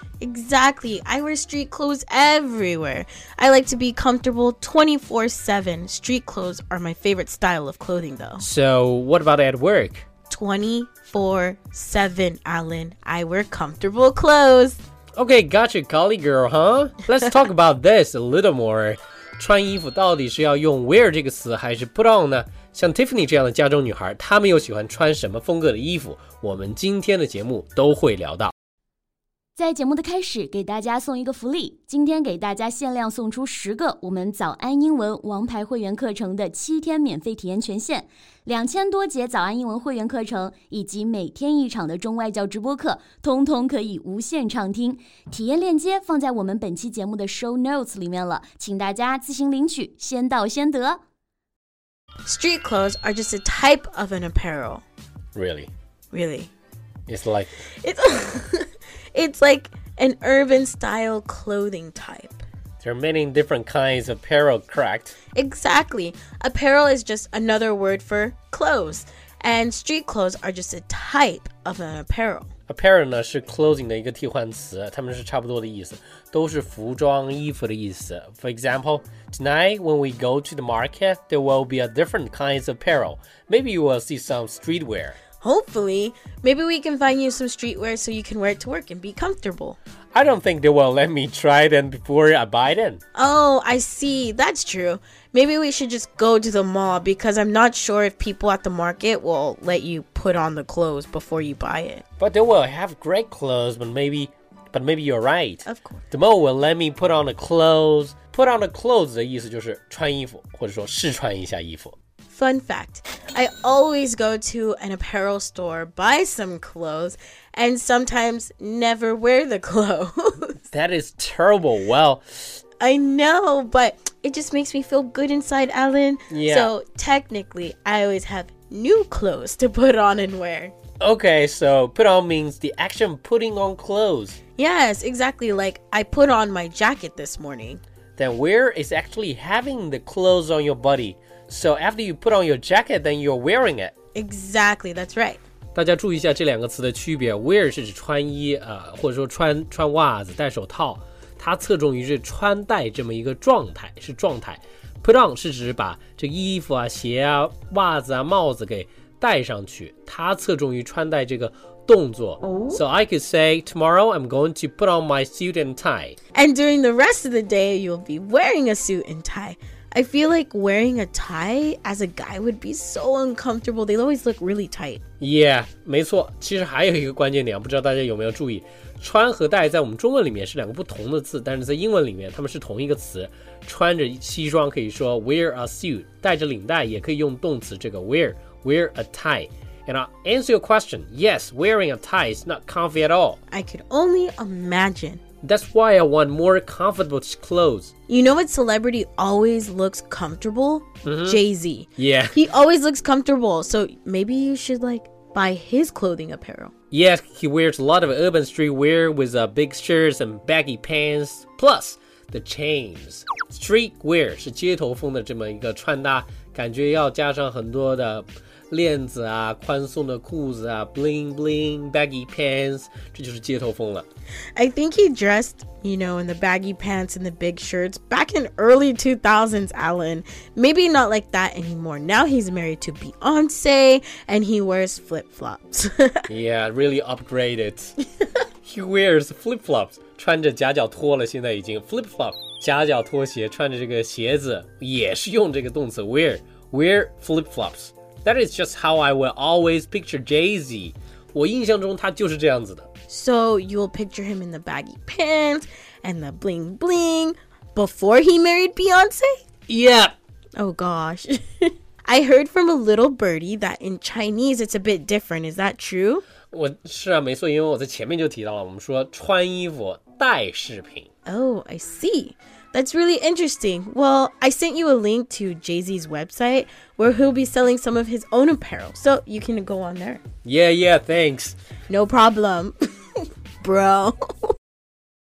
Exactly. I wear street clothes everywhere. I like to be comfortable 24 7. Street clothes are my favorite style of clothing, though. So, what about at work? 24 7, Alan. I wear comfortable clothes. Okay, gotcha, collie girl, huh? Let's talk about this a little more. 穿衣服到底是要用 wear 这个词，还是 put on 呢？像 Tiffany 这样的家中女孩，她们又喜欢穿什么风格的衣服？我们今天的节目都会聊到。在节目的开始，给大家送一个福利，今天给大家限量送出十个我们早安英文王牌会员课程的七天免费体验权限，两千多节早安英文会员课程以及每天一场的中外教直播课，通通可以无限畅听。体验链接放在我们本期节目的 show notes 里面了，请大家自行领取，先到先得。 Street clothes are just a type of an apparel, Really, really. it's like It's, it's like an urban style clothing type. there are many different kinds of apparel, correct? Exactly. Apparel is just another word for clothes, and street clothes are just a type of an apparel. Apparel 呢是 clothing 的一个替换词，它们是差不多的意思，都是服装、衣服的意思。For example, tonight when we go to the market, there will be a different kinds of apparel. Maybe you will see some streetwear. Hopefully, maybe we can find you some streetwear so you can wear it to work and be comfortable. I don't think they will let me try them before I buy them. Oh, I see. That's true. Maybe we should just go to the mall because I'm not sure if people at the market will let you put on the clothes before you buy it. But they will have great clothes, but maybe, but maybe you're right. Of course. The mall will let me put on the clothes. Put on the clothes 的意思就是穿衣服，或者说试穿一下衣服。 Fun fact I always go to an apparel store, buy some clothes, and sometimes never wear the clothes. That is terrible. Well. I know, but it just makes me feel good inside, Alan. Yeah. So technically, I always have new clothes to put on and wear. Okay, so put on means the action putting on clothes. Yes, exactly. Like I put on my jacket this morning. Then wear is actually having the clothes on your body. So after you put on your jacket, then you're wearing it. Exactly, that's right. 大家注意一下这两个词的区别。Wear 是指穿衣啊、呃或者说穿穿袜子、戴手套，它侧重于是穿戴这么一个状态，是状态。Put on 是指把这个衣服啊、鞋啊、袜子啊、帽子给戴上去，它侧重于穿戴这个动作。So I could say tomorrow I'm going to put on my suit and tie. And during the rest of the day, you'll be wearing a suit and tie. I feel like wearing a tie as a guy would be so uncomfortable. They always look really tight. Yeah，没错。其实还有一个关键点，不知道大家有没有注意，穿和戴在我们中文里面是两个不同的字，但是在英文里面它们是同一个词。穿着西装可以说 wear a suit，带着领带也可以用动词这个 wear wear a tie。And I'll answer your question. Yes, wearing a tie is not comfy at all. I could only imagine. That's why I want more comfortable clothes. You know what celebrity always looks comfortable? Jay Z. Yeah. He always looks comfortable, so maybe you should like buy his clothing apparel. Yes, he wears a lot of urban streetwear with uh, big shirts and baggy pants, plus the chains. Streetwear 是街头风的这么一个穿搭，感觉要加上很多的链子啊、宽松的裤子啊、bling bling baggy pants，这就是街头风了。 I think he dressed, you know, in the baggy pants and the big shirts back in early 2000s, Alan. Maybe not like that anymore. Now he's married to Beyonce and he wears flip flops. Yeah, really upgraded. He wears flip flops，穿着夹脚拖了，现在已经 flip flop 夹脚拖鞋，穿着这个鞋子也是用这个动词 wear wear flip flops。That is just how I will always picture Jay Z。我印象中他就是这样子的。 so you'll picture him in the baggy pants and the bling bling before he married Beyonce? Yeah, Oh gosh. I heard from a little birdie that in Chinese it's a bit different. Is that true? 我是啊，没错，因为我在前面就提到了，我们说穿衣服带饰品， Oh, I see. That's really interesting. Well, I sent you a link to Jay Z's website where he'll be selling some of his own apparel, so you can go on there. Yeah, yeah, thanks. No problem, bro.